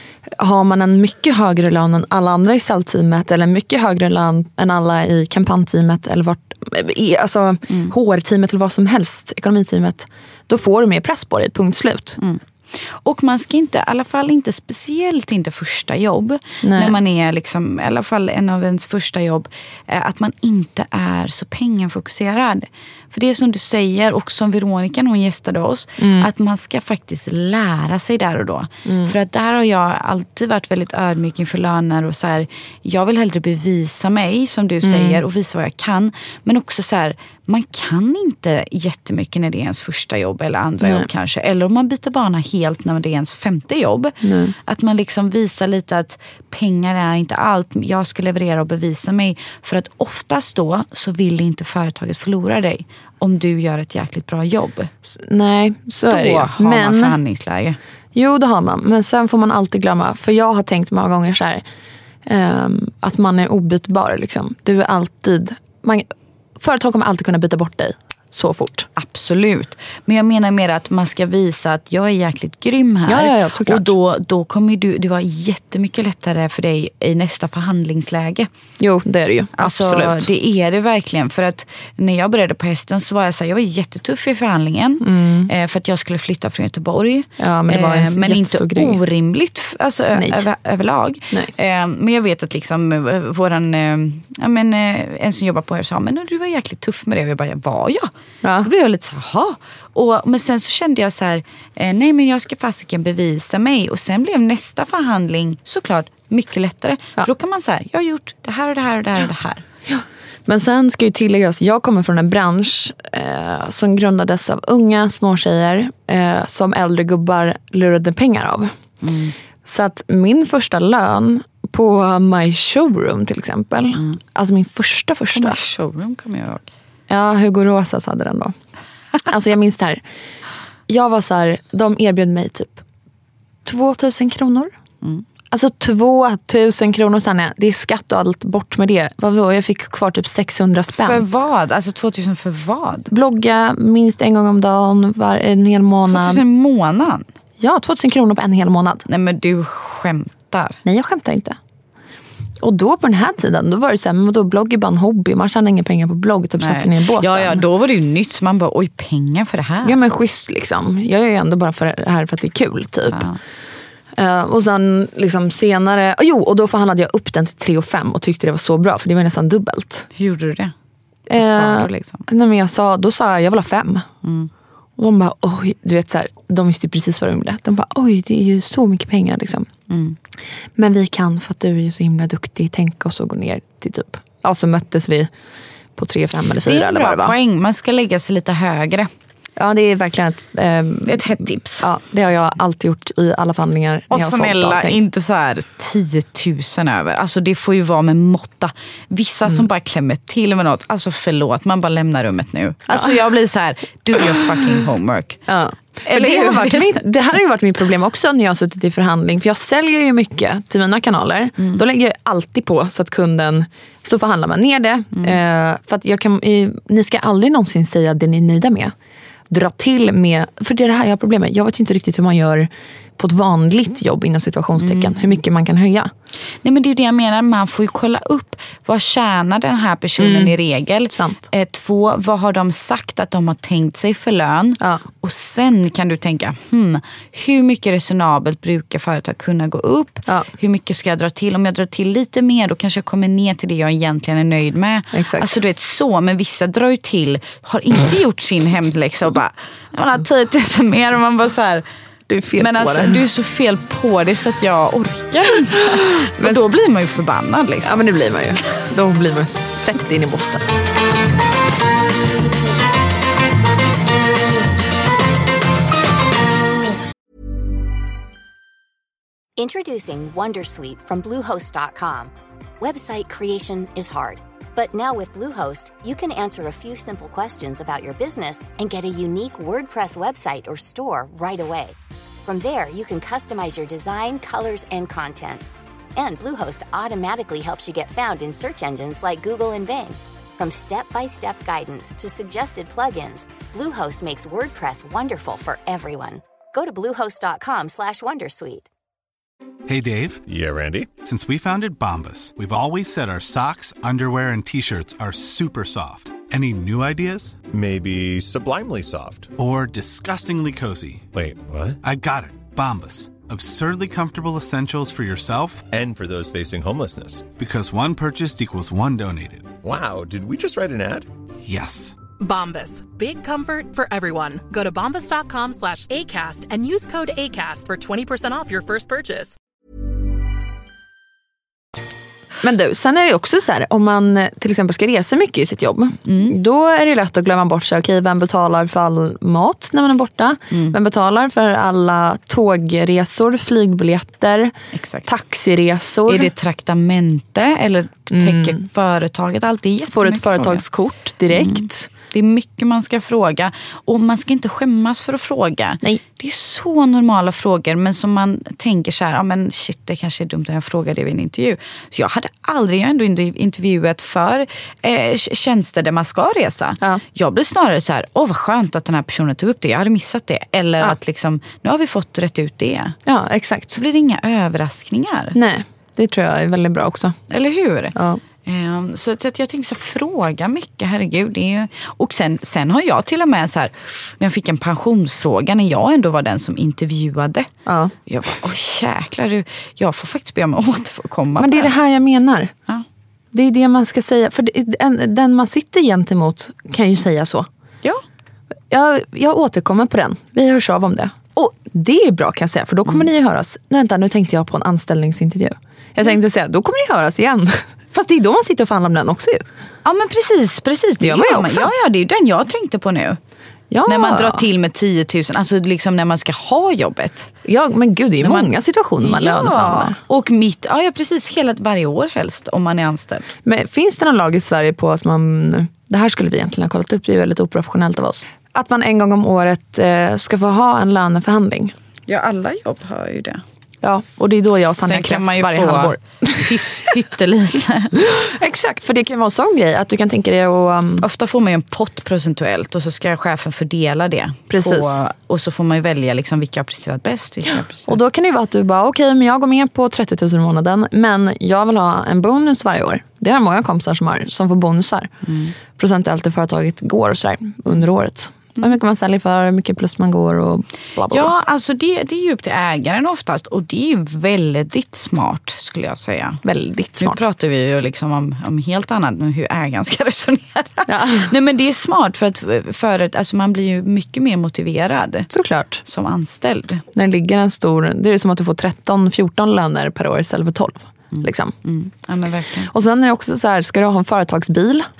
har man en mycket högre lön än alla andra i säljteamet eller mycket högre lön än alla i kampanjteamet eller vart, alltså, HR-teamet eller vad som helst, ekonomiteamet. Då får du mer press på dig, punkt slut. Och man ska inte, i alla fall inte speciellt inte första jobb. Nej. När man är liksom, i alla fall en av ens första jobb. eh, Att man inte är så pengafokuserad. För det är som du säger och som Veronica när hon gästade oss. Att man ska faktiskt lära sig där och då. För att där har jag alltid varit väldigt ödmjuk inför löner. Och så här, jag vill hellre bevisa mig som du säger och visa vad jag kan. Men också så här, man kan inte jättemycket när det är ens första jobb eller andra jobb kanske. Eller om man byter bana helt när det är ens femte jobb. Att man liksom visar lite att pengar är inte allt. Jag ska leverera och bevisa mig. För att oftast då så vill inte företaget förlora dig. Om du gör ett jäkligt bra jobb. Nej, så Då är det ju. har man Men, förhandlingsläge. jo, det har man. Men sen får man alltid glömma, för jag har tänkt många gånger så här, ehm, att man är obytbar. Liksom. Du är alltid, man, företag kommer alltid kunna byta bort dig så fort. Absolut. Men jag menar mer att man ska visa att jag är jäkligt grym här. Ja, ja, ja, såklart. och då, då kommer du, det vara jättemycket lättare för dig i nästa förhandlingsläge. Jo, det är det ju. Alltså, Absolut. Det är det verkligen. För att när jag började på hästen så var jag så här, jag var jättetuff i förhandlingen. Eh, för att jag skulle flytta från Göteborg. Mm. Ja, men det var en men inte grej. orimligt alltså, över, överlag. Nej. Eh, men jag vet att liksom, eh, våran, eh, ja, men, eh, en som jobbar på er sa, men du var jäkligt tuff med det. Och jag bara, var jag? Ja. Då blev jag lite så här, och Men sen så kände jag så här, eh, nej men jag ska fasiken bevisa mig. Och sen blev nästa förhandling såklart mycket lättare. För då kan man säga, jag har gjort det här och det här och det här och det här. Men sen ska ju tilläggas, jag kommer från en bransch eh, som grundades av unga småtjejer eh, som äldre gubbar lurade pengar av. Så att min första lön på My Showroom till exempel, alltså min första första. Kommer showroom kommer jag ihåg. Ja, Hugo Rosas hade den då. Alltså jag minns det här. Jag var så här, de erbjöd mig typ 2000 kronor. Alltså 2000 kronor är det är skatt och allt bort med det. Vadå, jag fick kvar typ 600 spänn. För vad? Alltså 2000 för vad? Blogga minst en gång om dagen, var, en hel månad. 2000 i månaden? Ja, 2000 kronor på en hel månad. Nej men du skämtar. Nej, jag skämtar inte. Och då på den här tiden, då var det så här, men vadå, blogg är bara en hobby. Man tjänar inga pengar på blogg, typ sätter ner båten. Ja, ja, då var det ju nytt. Man bara, oj pengar för det här. Ja men schysst liksom. Jag är ju ändå bara för det här för att det är kul typ. Ja. Eh, och sen liksom senare, oh, jo och då förhandlade jag upp den till 3 och 5 och tyckte det var så bra för det var nästan dubbelt. Hur gjorde du det? Vad sa Eh, du liksom? nej, men jag sa, då sa jag jag vill ha 5. Och de bara oj, du vet så här, de visste ju precis vad de ville. De bara oj det är ju så mycket pengar liksom. Men vi kan för att du är ju så himla duktig tänka oss att gå ner till typ, ja så möttes vi på 3, 5 eller 4 Det är en eller vad det bra var. poäng. Man ska lägga sig lite högre. Ja det är verkligen ett, ehm, ett hett tips. ja, det har jag alltid gjort i alla förhandlingar. Och snälla, inte så här 10 000 över. Alltså det får ju vara med måtta. Vissa Mm. som bara klämmer till med något. Alltså förlåt, man bara lämnar rummet nu. Alltså jag blir så här, do your fucking homework. Ja. Eller det, har varit mitt, det här har ju varit mitt problem också när jag har suttit i förhandling. För jag säljer ju mycket till mina kanaler. Mm. Då lägger jag alltid på så att kunden, så förhandlar man ner det. Mm. Eh, för att jag kan, eh, ni ska aldrig någonsin säga det ni är nöjda med. Dra till med, för det är det här jag har problem med. Jag vet inte riktigt hur man gör på ett vanligt jobb inom situationstecken. Mm. Hur mycket man kan höja. Nej men det är det jag menar, man får ju kolla upp vad tjänar den här personen i regel. Mm. Sant. Eh, två, vad har de sagt att de har tänkt sig för lön? Ja. Och sen kan du tänka, hmm, hur mycket resonabelt brukar företag kunna gå upp? Ja. Hur mycket ska jag dra till? Om jag drar till lite mer då kanske jag kommer ner till det jag egentligen är nöjd med. Exakt. Alltså du vet så, men vissa drar ju till, har inte gjort sin hemläxa och bara, man har 10 000 mer och man bara så här, Du är fel men på alltså, det. du är så fel på det så att jag orkar inte. Men då blir man ju förbannad. Liksom. Ja men det blir man ju. Då blir man sett in i botten. Introducing Wondersuite from Bluehost.com. Website creation is hard, but now with Bluehost, you can answer a few simple questions about your business and get a unique WordPress website or store right away. From there, you can customize your design, colors, and content. And Bluehost automatically helps you get found in search engines like Google and Bing. From step-by-step guidance to suggested plugins, Bluehost makes WordPress wonderful for everyone. Go to bluehost.com/wondersuite. Hey, Dave. Yeah, Randy. Since we founded Bombus, we've always said our socks, underwear, and t shirts are super soft. Any new ideas? Maybe sublimely soft. Or disgustingly cozy? Wait, what? I got it. Bombus. Absurdly comfortable essentials for yourself And for those facing homelessness. because one purchased equals one donated. Wow, did we just write an ad? Yes. Bombas. Big comfort for everyone. Go to bombas.com slash ACAST and use code ACAST for 20% off your first purchase. Men du, sen är det också så här, om man eh, till exempel ska resa mycket i sitt jobb. Då är det lätt att glömma bort, så här, okej, vem betalar för all mat när man är borta? Vem betalar för alla tågresor, flygbiljetter, Exakt. taxiresor? Är det traktamente eller täcker företaget allt? Det är Får ett företagskort direkt? Det är mycket man ska fråga. Och man ska inte skämmas för att fråga. Nej. Det är så normala frågor men som man tänker så här, ja men shit det kanske är dumt att jag frågar det vid en intervju. Så jag hade aldrig, jag har ändå inte intervjuat för eh, tjänster där man ska resa. Ja. Jag blir snarare så här, åh vad skönt att den här personen tog upp det, jag hade missat det. Eller att liksom, nu har vi fått rätt ut det. Ja, exakt. Så blir det inga överraskningar. Nej, det tror jag är väldigt bra också. Eller hur? Ja. Ehm, Så att jag tänkte så här, fråga mycket, herregud. Det är, och sen, sen har jag till och med så här, när jag fick en pensionsfråga, när jag ändå var den som intervjuade. Ja. Jag bara, åh jäklar, du, jag får faktiskt be om att återkomma. Men det är det här jag menar. Ja. Det är det man ska säga. För det, en, den man sitter gentemot kan ju säga så. Ja. Jag, jag återkommer på den. Vi hörs av om det. Och det är bra kan jag säga, för då kommer Mm. ni höras. Nej, vänta, nu tänkte jag på en anställningsintervju. Jag tänkte säga, då kommer ni höras igen. Fast det är då man sitter och förhandlar om den också ju. Ja men precis, precis. Det gör man ju också. Ja, ja, det är den jag tänkte på nu. Ja. När man drar till med 10 000, alltså liksom när man ska ha jobbet. Ja, men gud, det är ju När man- många situationer man löneförhandlar. och mitt, ja, ja precis, hela varje år helst om man är anställd. Men finns det någon lag i Sverige på att man, det här skulle vi egentligen ha kollat upp, det är väldigt oprofessionellt av oss. Att man en gång om året eh, ska få ha en löneförhandling. Ja, alla jobb har ju det. Ja, och det är då jag och Sanja ju varje få halvår. pyttelite. Exakt, för det kan vara en sån grej att du kan tänka dig att... Um, Ofta får man ju en pott procentuellt och så ska chefen fördela det. Precis. På, och så får man ju välja liksom vilka har presterat bäst. Vilka har presterat. och då kan det ju vara att du bara, okej men jag går med på 30 000 i månaden men jag vill ha en bonus varje år. Det har många kompisar som har, som får bonusar. Procentuellt i företaget går och sådär under året. Hur mycket man säljer för, hur mycket plus man går och bla bla. bla. Ja, alltså det, det är ju upp till ägaren oftast och det är väldigt smart skulle jag säga. Väldigt Nu smart. pratar vi ju liksom om, om helt annat än hur ägaren ska resonera. Ja. Nej men det är smart för att för, alltså man blir ju mycket mer motiverad Såklart. som anställd. När det ligger en stor, det är som att du får 13-14 löner per år istället för 12. Liksom. Mm. Ja men verkligen. Och sen är det också så här, ska du ha en företagsbil?